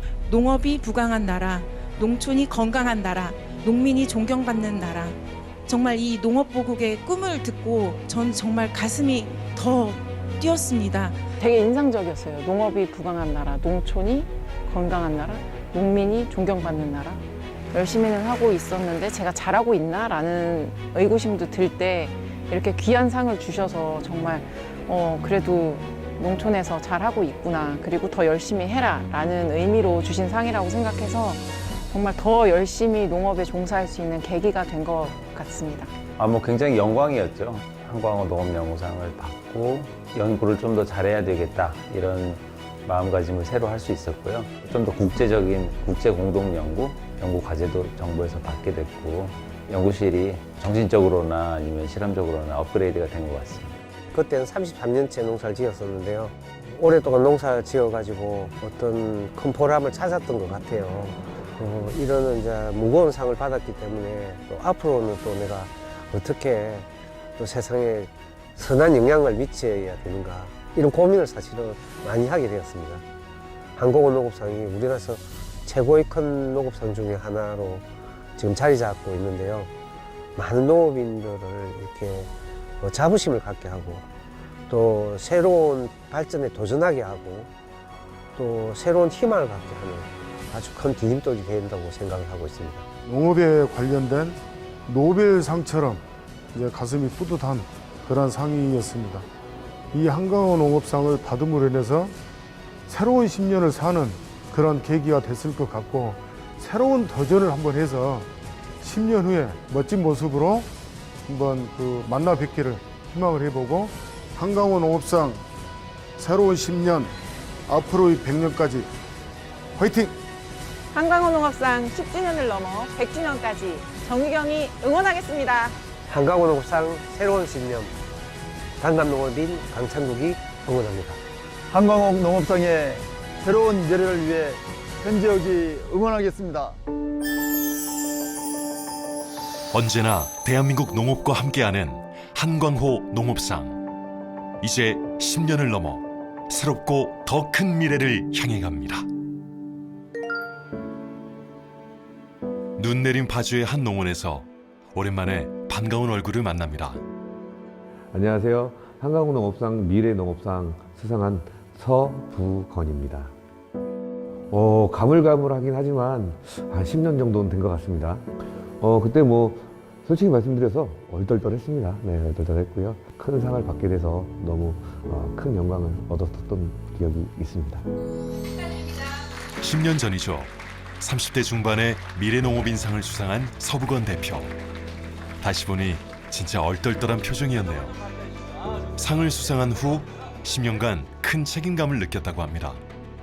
농업이 부강한 나라, 농촌이 건강한 나라, 농민이 존경받는 나라. 정말 이 농업 보국의 꿈을 듣고 전 정말 가슴이 더 뛰었습니다. 되게 인상적이었어요. 농업이 부강한 나라, 농촌이 건강한 나라, 농민이 존경받는 나라. 열심히는 하고 있었는데 제가 잘하고 있나라는 의구심도 들때 이렇게 귀한 상을 주셔서 정말 어 그래도 농촌에서 잘하고 있구나 그리고 더 열심히 해라 라는 의미로 주신 상이라고 생각해서 정말 더 열심히 농업에 종사할 수 있는 계기가 된 것 같습니다. 아, 뭐 굉장히 영광이었죠. 한광호 농업연구상을 받고 연구를 좀 더 잘해야 되겠다 이런 마음가짐을 새로 할 수 있었고요. 좀 더 국제적인 국제 공동 연구, 연구 과제도 정부에서 받게 됐고 연구실이 정신적으로나 아니면 실험적으로나 업그레이드가 된 것 같습니다. 그때는 33년째 농사를 지었었는데요. 오랫동안 농사를 지어가지고 어떤 큰 보람을 찾았던 것 같아요. 어, 이런 이제 무거운 상을 받았기 때문에 또 앞으로는 또 내가 어떻게 또 세상에 선한 영향을 미쳐야 되는가 이런 고민을 사실은 많이 하게 되었습니다. 한국어 농업상이 우리나라에서 최고의 큰 농업상 중에 하나로 지금 자리 잡고 있는데요. 많은 농업인들을 이렇게 어, 자부심을 갖게 하고 또 새로운 발전에 도전하게 하고 또 새로운 희망을 갖게 하는 아주 큰 디딤돌이 된다고 생각을 하고 있습니다. 농업에 관련된 노벨상처럼 이제 가슴이 뿌듯한 그런 상이었습니다. 이 한강호 농업상을 받음으로 인해서 새로운 10년을 사는 그런 계기가 됐을 것 같고 새로운 도전을 한번 해서 10년 후에 멋진 모습으로 한번 그 만나 뵙기를 희망을 해보고 한강호 농업상 새로운 10년 앞으로의 100년까지 화이팅! 한광호 농업상 10주년을 넘어 100주년까지 정유경이 응원하겠습니다. 한강호 농업상 새로운 10년 단감 농업인 강창국이 응원합니다. 한광옥 농업상의 새로운 미래를 위해 현 지역이 응원하겠습니다. 언제나 대한민국 농업과 함께하는 한광호 농업상. 이제 10년을 넘어 새롭고 더 큰 미래를 향해 갑니다. 눈 내린 파주의 한 농원에서 오랜만에 반가운 얼굴을 만납니다. 안녕하세요. 한강호 농업상 미래 농업상 수상한 서부건입니다. 어, 가물가물하긴 하지만 한 10년 정도는 된 것 같습니다. 어, 그때 뭐 솔직히 말씀드려서 얼떨떨했습니다. 네, 얼떨떨했고요. 큰 상을 받게 돼서 너무 어, 큰 영광을 얻었던 기억이 있습니다. 10년 전이죠. 30대 중반의 미래농업인상을 수상한 서부건 대표. 다시 보니 진짜 얼떨떨한 표정이었네요. 상을 수상한 후 10년간 큰 책임감을 느꼈다고 합니다.